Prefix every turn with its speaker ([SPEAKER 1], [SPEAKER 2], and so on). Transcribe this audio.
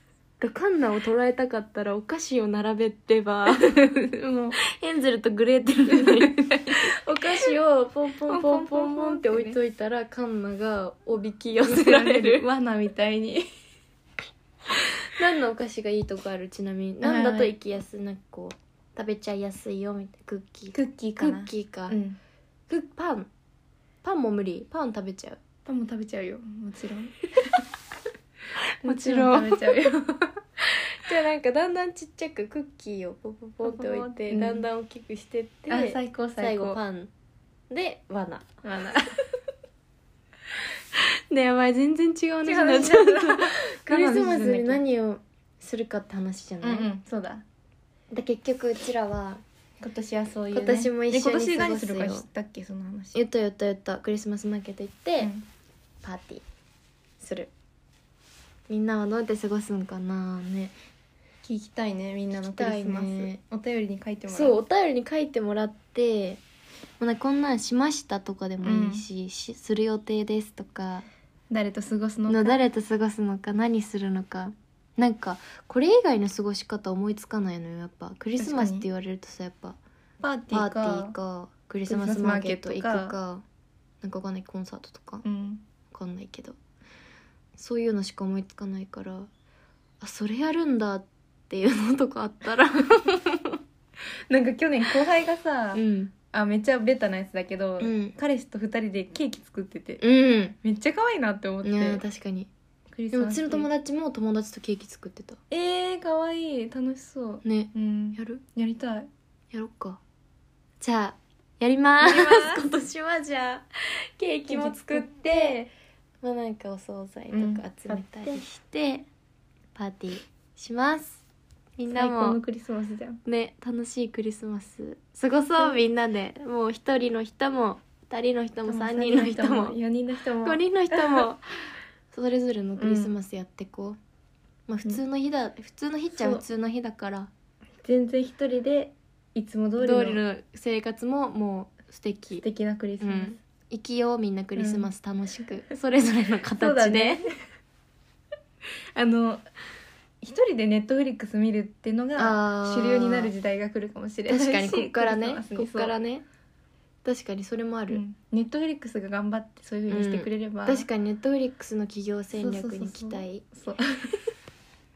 [SPEAKER 1] だカンナを捉えたかったらお菓子を並べれ ば
[SPEAKER 2] もう
[SPEAKER 1] ヘンゼルとグレーテルにお菓子をポンポンポンポンポンって置いといたらカンナがおびき寄せられる
[SPEAKER 2] 罠みたいに
[SPEAKER 1] 何のお菓子がいいとこあるちなみに
[SPEAKER 2] はいは
[SPEAKER 1] 何
[SPEAKER 2] い
[SPEAKER 1] だと行きやすいなんかこう食べちゃいやすいよみたいなクッキー
[SPEAKER 2] クッキー
[SPEAKER 1] ク
[SPEAKER 2] かな
[SPEAKER 1] ッキーか、
[SPEAKER 2] うん
[SPEAKER 1] クッパンパンも無理パン食べちゃう
[SPEAKER 2] パンも食べちゃうよもちろん
[SPEAKER 1] もちろん
[SPEAKER 2] もちろ食べちゃうよ
[SPEAKER 1] じゃあなんかだんだんちっちゃくクッキーをポンポンポンって置いて、
[SPEAKER 2] うん
[SPEAKER 1] だんだん大きくしてって
[SPEAKER 2] あ最高
[SPEAKER 1] 最
[SPEAKER 2] 最
[SPEAKER 1] 後
[SPEAKER 2] 高
[SPEAKER 1] パンで罠
[SPEAKER 2] 罠
[SPEAKER 1] ねやばい全然違う
[SPEAKER 2] 違
[SPEAKER 1] 話
[SPEAKER 2] う
[SPEAKER 1] になっ
[SPEAKER 2] 話
[SPEAKER 1] ち
[SPEAKER 2] だ
[SPEAKER 1] ゃっ
[SPEAKER 2] った
[SPEAKER 1] た クリスマスに何をするかって話じゃ
[SPEAKER 2] う
[SPEAKER 1] なんい、
[SPEAKER 2] うんそうだ
[SPEAKER 1] で結局うちらは
[SPEAKER 2] 今年はそういう、ね、
[SPEAKER 1] 今年も一緒に過ごすよ
[SPEAKER 2] え今年何するか知ったっけその話
[SPEAKER 1] 言った言った言ったクリスマスマーケット行って、
[SPEAKER 2] うん
[SPEAKER 1] パーティーするみんなはどうやって過ごすんかなね
[SPEAKER 2] 聞きたいねみんなのクリスマス、
[SPEAKER 1] 聞きたいね
[SPEAKER 2] お便りに書いてもら
[SPEAKER 1] そうお便りに書いてもらってもうねこんなんしましたとかでもいいし,、しする予定ですとか
[SPEAKER 2] 誰と過ごすのか
[SPEAKER 1] の誰と過ごすのか何するのかなんかこれ以外の過ごし方思いつかないのよやっぱクリスマスって言われるとさやっぱ
[SPEAKER 2] パーティ
[SPEAKER 1] パ
[SPEAKER 2] ー
[SPEAKER 1] ーテ
[SPEAKER 2] か
[SPEAKER 1] ィーかクリスマスマーケット
[SPEAKER 2] クリ
[SPEAKER 1] 行く
[SPEAKER 2] スマスマーケット
[SPEAKER 1] かなんかわかんないコンサートとかわ
[SPEAKER 2] うん
[SPEAKER 1] かんないけどそういうのしか思いつかないからあそれやるんだっていうのとかあったら
[SPEAKER 2] なんか去年後輩がさ、
[SPEAKER 1] うん
[SPEAKER 2] あめっちゃベタなやつだけど、
[SPEAKER 1] うん
[SPEAKER 2] 彼氏と二人でケーキ作ってて、
[SPEAKER 1] うん
[SPEAKER 2] めっちゃ可愛いなって思って
[SPEAKER 1] いや確かに
[SPEAKER 2] クリス
[SPEAKER 1] でも
[SPEAKER 2] マ
[SPEAKER 1] う
[SPEAKER 2] ス
[SPEAKER 1] ちの友
[SPEAKER 2] 達
[SPEAKER 1] 達も友達とケーキ作ってた
[SPEAKER 2] えー、可愛い楽しそう
[SPEAKER 1] ね
[SPEAKER 2] うん
[SPEAKER 1] やる
[SPEAKER 2] やりたい
[SPEAKER 1] やろっかじゃあやります
[SPEAKER 2] やります
[SPEAKER 1] 今年はじゃあケーキも作ってまあなんかお惣菜と
[SPEAKER 2] うん
[SPEAKER 1] か集めたりして、パーティーしますみんな
[SPEAKER 2] 最高
[SPEAKER 1] も
[SPEAKER 2] のクリスマスじゃん
[SPEAKER 1] ね楽しいクリスマス過ごそうみんなでもう一人の人も二人の人も三人の人も
[SPEAKER 2] 4人の人も
[SPEAKER 1] 五人の人 もそれぞれのクリスマスやってこう、まあ普通の日だ普通の日っちゃ
[SPEAKER 2] そう
[SPEAKER 1] 普通の日だから
[SPEAKER 2] 全然一人でいつも通
[SPEAKER 1] 通
[SPEAKER 2] りの
[SPEAKER 1] りの生活ももう素敵
[SPEAKER 2] 素敵なクリス
[SPEAKER 1] う
[SPEAKER 2] マス、
[SPEAKER 1] ん生きようみんなクリスマス楽しく、それぞれの
[SPEAKER 2] そうだ
[SPEAKER 1] 形で、
[SPEAKER 2] ねあの一人でネットフリックス見るっての
[SPEAKER 1] あ
[SPEAKER 2] が
[SPEAKER 1] ー
[SPEAKER 2] 主流になる時代が来るかもしれないし
[SPEAKER 1] 確かにこっからね
[SPEAKER 2] クリスマス
[SPEAKER 1] こ
[SPEAKER 2] に
[SPEAKER 1] っからね確かにそれもあ
[SPEAKER 2] そうう
[SPEAKER 1] る、
[SPEAKER 2] んネットフリックスが頑張ってそういう風にしてくれれば、
[SPEAKER 1] 確かにネットフリックスの企業戦略に期待
[SPEAKER 2] そうそうそうそう